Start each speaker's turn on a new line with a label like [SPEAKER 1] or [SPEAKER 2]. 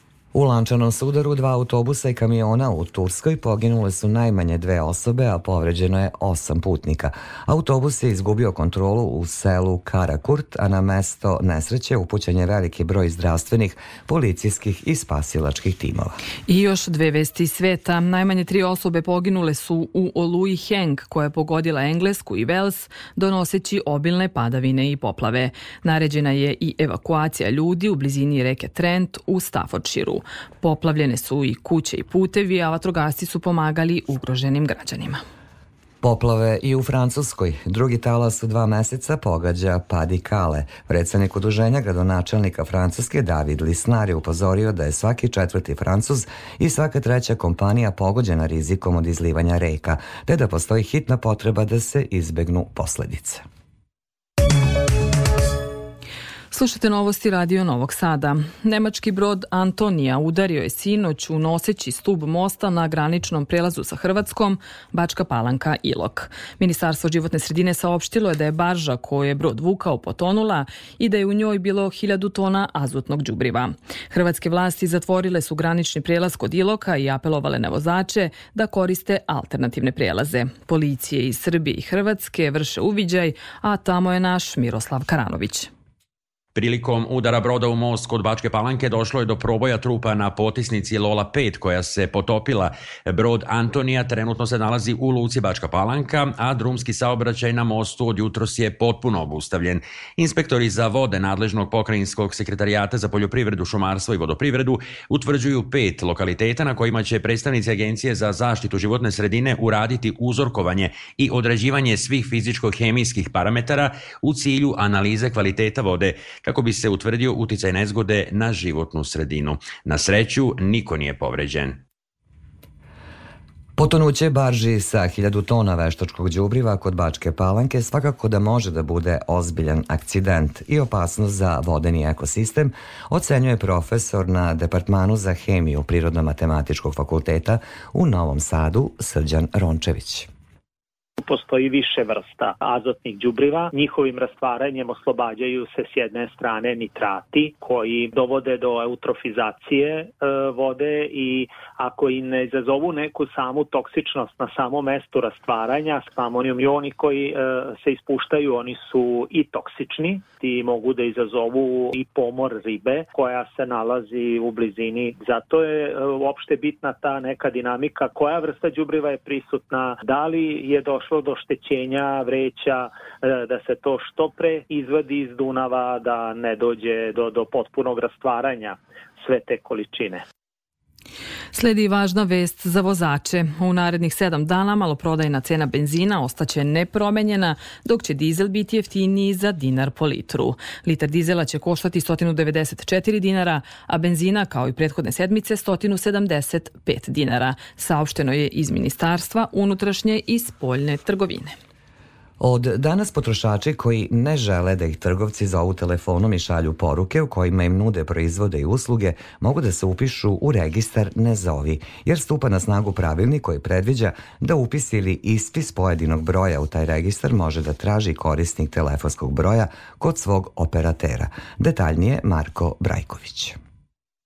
[SPEAKER 1] U lančanom sudaru dva autobusa i kamiona u Turskoj poginule su najmanje dve osobe, a povređeno je osam putnika. Autobus je izgubio kontrolu u selu Karakurt, a na mesto nesreće upućen je veliki broj zdravstvenih, policijskih i spasilačkih timova.
[SPEAKER 2] I još dve vesti sveta. Najmanje tri osobe poginule su u Oluji Heng, koja je pogodila Englesku i Wales, donoseći obilne padavine i poplave. Naređena je i evakuacija ljudi u blizini reke Trent u Staffordshireu. Poplavljene su i kuće i putevi, a vatrogasci su pomagali ugroženim građanima.
[SPEAKER 1] Poplave i u Francuskoj. Drugi talas dva meseca pogađa Padi Kale. Predsednik udruženja gradonačelnika Francuske David Lisnar je upozorio da je svaki četvrti Francuz i svaka treća kompanija pogođena rizikom od izlivanja reka, te da postoji hitna potreba da se izbegnu posledice.
[SPEAKER 2] Slušajte novosti Radio Novog Sada. Nemački brod Antonija udario je sinoć u noseći stub mosta na graničnom prelazu sa Hrvatskom, Bačka Palanka Ilok. Ministarstvo životne sredine saopštilo je da je barža koju je brod vukao potonula i da je u njoj bilo hiljadu tona azotnog đubriva. Hrvatske vlasti zatvorile su granični prelaz kod Iloka i apelovale na vozače da koriste alternativne prelaze. Policije iz Srbije i Hrvatske vrše uviđaj, a tamo je naš Miroslav Karanović.
[SPEAKER 3] Prilikom udara broda u most kod Bačke Palanke došlo je do proboja trupa na potisnici Lola 5 koja se potopila. Brod Antonija trenutno se nalazi u luci Bačka Palanka, a drumski saobraćaj na mostu od jutros je potpuno obustavljen. Inspektori za vode nadležnog pokrajinskog sekretarijata za poljoprivredu, šumarstvo i vodoprivredu utvrđuju pet lokaliteta na kojima će predstavnici Agencije za zaštitu životne sredine uraditi uzorkovanje i određivanje svih fizičko-hemijskih parametara u cilju analize kvaliteta vode kako bi se utvrdio uticaj nezgode na životnu sredinu. Na sreću, niko nije povređen.
[SPEAKER 1] Potonuće barži sa 1000 tona veštačkog đubriva kod Bačke Palanke svakako da može da bude ozbiljan akcident i opasnost za vodeni ekosistem, ocenjuje profesor na Departmanu za hemiju Prirodno-matematičkog fakulteta u Novom Sadu Srđan Rončević.
[SPEAKER 4] Postoji više vrsta azotnih đubriva. Njihovim rastvaranjem oslobađaju se s jedne strane nitrati koji dovode do eutrofizacije e, vode i ako i ne izazovu neku samu toksičnost na samom mestu rastvaranja, amonijum ioni koji e, se ispuštaju, oni su i toksični i mogu da izazovu i pomor ribe koja se nalazi u blizini. Zato je e, uopšte bitna ta neka dinamika koja vrsta đubriva je prisutna, da li je došlo došlo do štećenja vreća, e, da se to što pre izvadi iz Dunava, da ne dođe do, do potpunog rastvaranja sve te količine.
[SPEAKER 2] Sledi važna vest za vozače. U narednih sedam dana maloprodajna cena benzina ostaće nepromenjena, dok će dizel biti jeftiniji za dinar po litru. Litar dizela će koštati 194 dinara, a benzina kao i prethodne sedmice 175 dinara. Saopšteno je iz Ministarstva unutrašnje i spoljne trgovine.
[SPEAKER 1] Od danas potrošači koji ne žele da ih trgovci zovu telefonom i šalju poruke u kojima im nude proizvode i usluge mogu da se upišu u registar Ne zovi, jer stupa na snagu pravilnik koji predviđa da upis ili ispis pojedinog broja u taj registar može da traži korisnik telefonskog broja kod svog operatera. Detaljnije Marko Brajković.